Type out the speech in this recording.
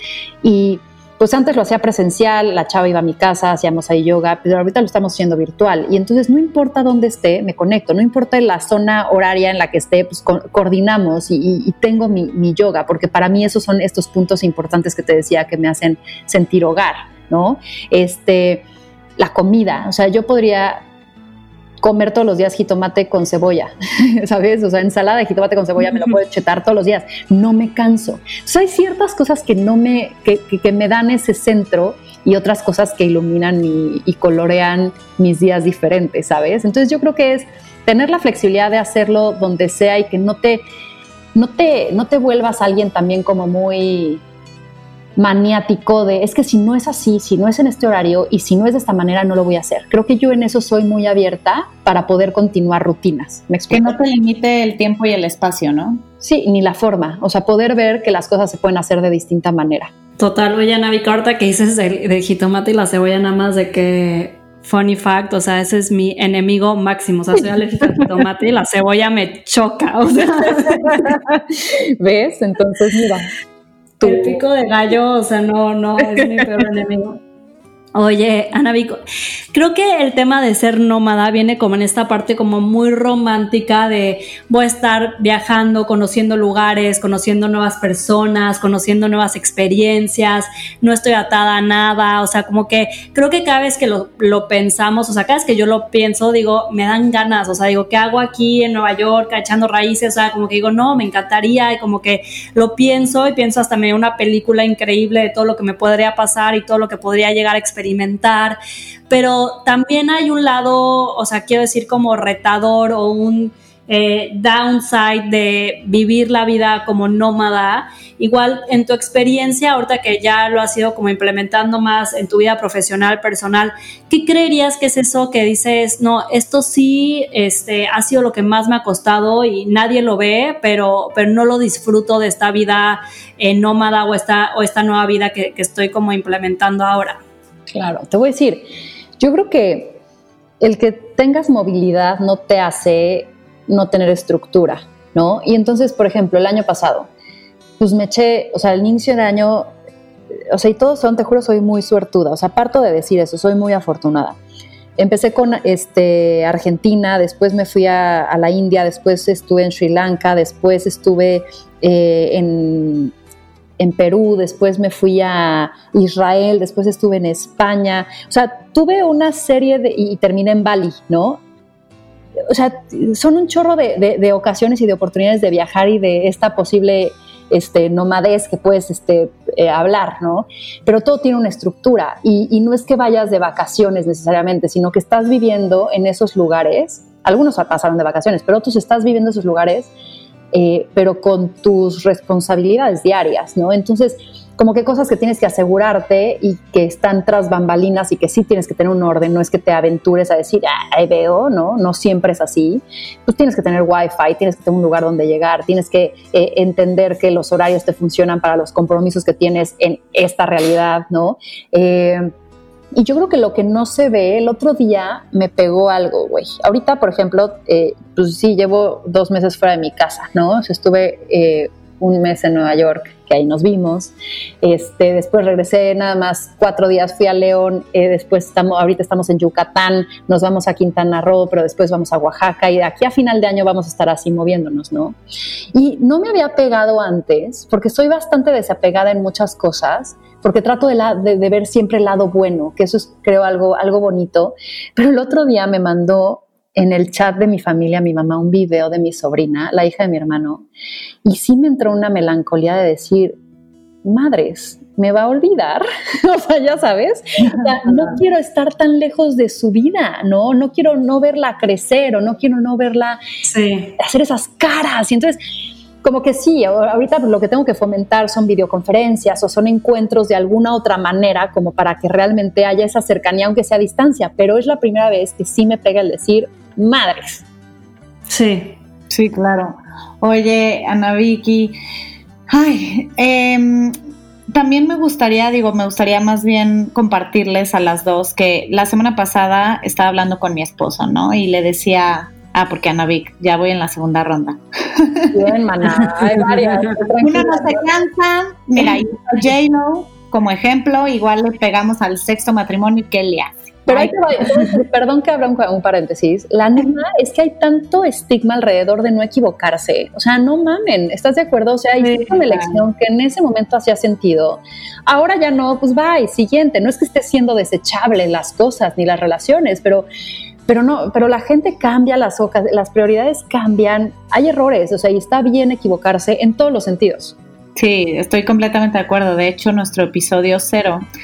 Y pues antes lo hacía presencial, la chava iba a mi casa, hacíamos ahí yoga, pero ahorita lo estamos haciendo virtual. Y entonces no importa dónde esté, me conecto, no importa la zona horaria en la que esté, pues coordinamos y, tengo mi, mi, yoga, porque para mí esos son estos puntos importantes que te decía que me hacen sentir hogar, ¿no? Este, la comida, o sea, yo podría comer todos los días jitomate con cebolla, ¿sabes? O sea, ensalada de jitomate con cebolla me lo puedo chetar todos los días, no me canso. Entonces hay ciertas cosas que no me, que, que, me dan ese centro y otras cosas que iluminan y colorean mis días diferentes, ¿sabes? Entonces yo creo que es tener la flexibilidad de hacerlo donde sea y que no te, no te, no te vuelvas alguien también como muy maniático de es que si no es así, si no es en este horario y si no es de esta manera, no lo voy a hacer. Creo que yo en eso soy muy abierta para poder continuar rutinas. ¿Me que no te limite el tiempo y el espacio, ¿no? Sí, ni la forma. O sea, poder ver que las cosas se pueden hacer de distinta manera. Total, oye, Navi, ahorita que dices del, jitomate y la cebolla, nada más de que funny fact, o sea, ese es mi enemigo máximo. O sea, soy alérgica al jitomate y la cebolla me choca. O sea. ¿Ves? Entonces, mira, el pico de gallo, o sea, no, no, es mi peor enemigo. Oye, Ana Vico, creo que el tema de ser nómada viene como en esta parte como muy romántica de voy a estar viajando, conociendo lugares, conociendo nuevas personas, conociendo nuevas experiencias, no estoy atada a nada, o sea, como que creo que cada vez que lo, pensamos, o sea, cada vez que yo lo pienso, digo, me dan ganas, o sea, digo, ¿qué hago aquí en Nueva York echando raíces? O sea, como que digo, no, me encantaría y como que lo pienso y pienso hasta me una película increíble de todo lo que me podría pasar y todo lo que podría llegar a experimentar experimentar, pero también hay un lado, o sea, quiero decir como retador o un eh, downside de vivir la vida como nómada. Igual en tu experiencia, ahorita que ya lo has ido como implementando más en tu vida profesional, personal, ¿qué creerías que es eso que dices, no, esto sí este, ha sido lo que más me ha costado y nadie lo ve, pero, pero no lo disfruto de esta vida eh, nómada o esta, o esta nueva vida que, que estoy como implementando ahora? Claro, te voy a decir, yo creo que el que tengas movilidad no te hace no tener estructura, ¿no? Y entonces, por ejemplo, el año pasado, pues me eché, o sea, el inicio de año, o sea, y todos son, te juro, soy muy suertuda, o sea, parto de decir eso, soy muy afortunada. Empecé con este, Argentina, después me fui a, la India, después estuve en Sri Lanka, después estuve eh, en en Perú, después me fui a Israel, después estuve en España. O sea, tuve una serie de, y terminé en Bali, ¿no? o sea, son un chorro de, ocasiones y de oportunidades de viajar y de esta posible este, nomadez que puedes este, eh, hablar, ¿no? Pero todo tiene una estructura y, y, no es que vayas de vacaciones necesariamente, sino que estás viviendo en esos lugares. Algunos pasaron de vacaciones, pero otros estás viviendo en esos lugares eh, pero con tus responsabilidades diarias, ¿no? Entonces, como que cosas que tienes que asegurarte y que están tras bambalinas y que sí tienes que tener un orden, no es que te aventures a decir, ah, ahí veo, ¿no? No siempre es así. Pues tienes que tener wifi, tienes que tener un lugar donde llegar, tienes que eh, entender que los horarios te funcionan para los compromisos que tienes en esta realidad, ¿no? Eh, y yo creo que lo que no se ve, el otro día me pegó algo, güey. Ahorita, por ejemplo, eh, pues sí, llevo dos meses fuera de mi casa, ¿no? estuve eh, un mes en Nueva York, que ahí nos vimos. Este, después regresé nada más cuatro días, fui a León, eh, después estamos, ahorita estamos en Yucatán, nos vamos a Quintana Roo, pero después vamos a Oaxaca y aquí a final de año vamos a estar así moviéndonos, ¿no? Y no me había pegado antes, porque soy bastante desapegada en muchas cosas, porque trato de, de, ver siempre el lado bueno, que eso es creo algo, algo bonito. Pero el otro día me mandó en el chat de mi familia, mi mamá, un video de mi sobrina, la hija de mi hermano, y sí me entró una melancolía de decir, madres, me va a olvidar, o sea, ya sabes, no quiero estar tan lejos de su vida, ¿no? No quiero no verla crecer o no quiero no verla hacer esas caras. Y entonces como que sí, ahorita lo que tengo que fomentar son videoconferencias o son encuentros de alguna otra manera como para que realmente haya esa cercanía aunque sea a distancia, pero es la primera vez que sí me pega el decir madres. Sí, sí, claro. Oye, Ana Vicky, ay, em, también me gustaría, digo, me gustaría más bien compartirles a las dos que la semana pasada estaba hablando con mi esposo, ¿no? Y le decía, Ah, porque Ana Vic, ya voy en la segunda ronda. Bien, maná, hay varias. Una no se cansa. Mira, J-Lo como ejemplo, igual le pegamos al sexto matrimonio que le hace. Pero hay que, perdón que abra un, paréntesis, la neta es que hay tanto estigma alrededor de no equivocarse, o sea, no mamen, ¿estás de acuerdo? O sea, hay una elección que en ese momento hacía sentido, ahora ya no, pues va, y siguiente, no es que esté siendo desechable las cosas ni las relaciones, pero pero no, pero la gente cambia las las prioridades cambian, hay errores, o sea, y está bien equivocarse en todos los sentidos. Sí, estoy completamente de acuerdo. De hecho, nuestro episodio cero